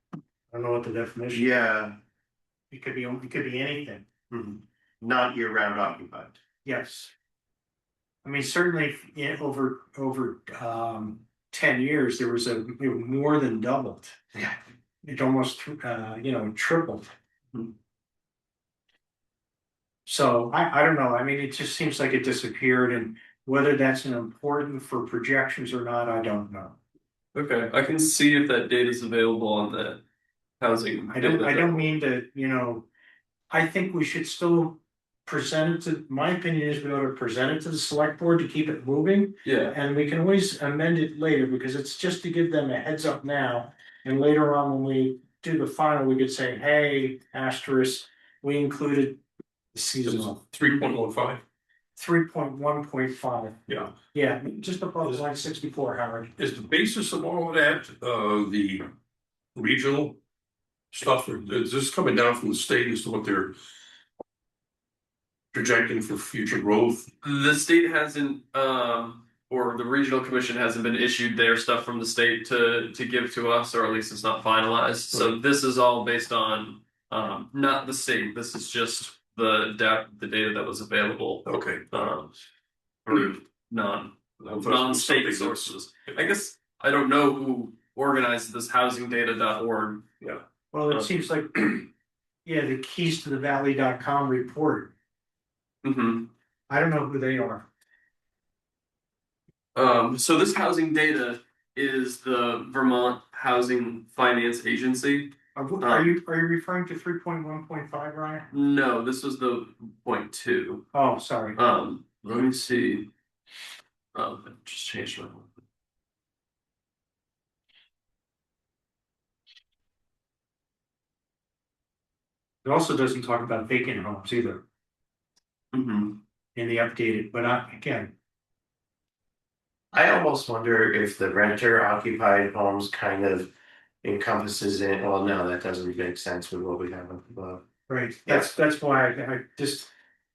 I don't know what the definition, yeah, it could be, it could be anything, mhm, not year round occupied. yes. I mean, certainly, yeah, over, over, um, ten years, there was a, it more than doubled. Yeah. It almost, uh, you know, tripled. Hmm. So I, I don't know, I mean, it just seems like it disappeared and whether that's an important for projections or not, I don't know. Okay, I can see if that data is available on the housing. I don't, I data. don't mean to, you know, I think we should still present it to, my opinion is we ought to present it to the select board to keep it moving. Yeah, And we can always amend it later because it's just to give them a heads up now. And later on, when we do the final, we could say, hey, asterisk, we included seasonal, Three point one five, three point one point five. yeah. Yeah, just above line sixty-four, Howard. Is the basis of all of that, uh, the regional stuff, or is this coming down from the state as to what they're projecting for future growth? the state hasn't, um, or the regional commission hasn't been issued their stuff from the state to to give to us, or at least it's not finalized. So this is all based on, um, not the state. This is just the da- the data that was available, Okay. um, Hmm. for non non-state sources. I guess I don't know who organized this housingdata.org. Well, it seems like, yeah, the keys to the valley.com report. Mm-hmm. I don't know who they are. Um, so this housing data is the Vermont Housing Finance Agency. Are, w- Uh, are you, are you referring to three point one point five, Ryan? No, this was the point two. Oh, sorry. Um, let me see. Um, I just changed my. It also doesn't talk about vacant homes either Mm-hmm. in the updated, but I, again, I almost wonder if the renter occupied homes kind of encompasses it. Well, no, that doesn't make sense with what we have up above. right, that's, that's why I, I just,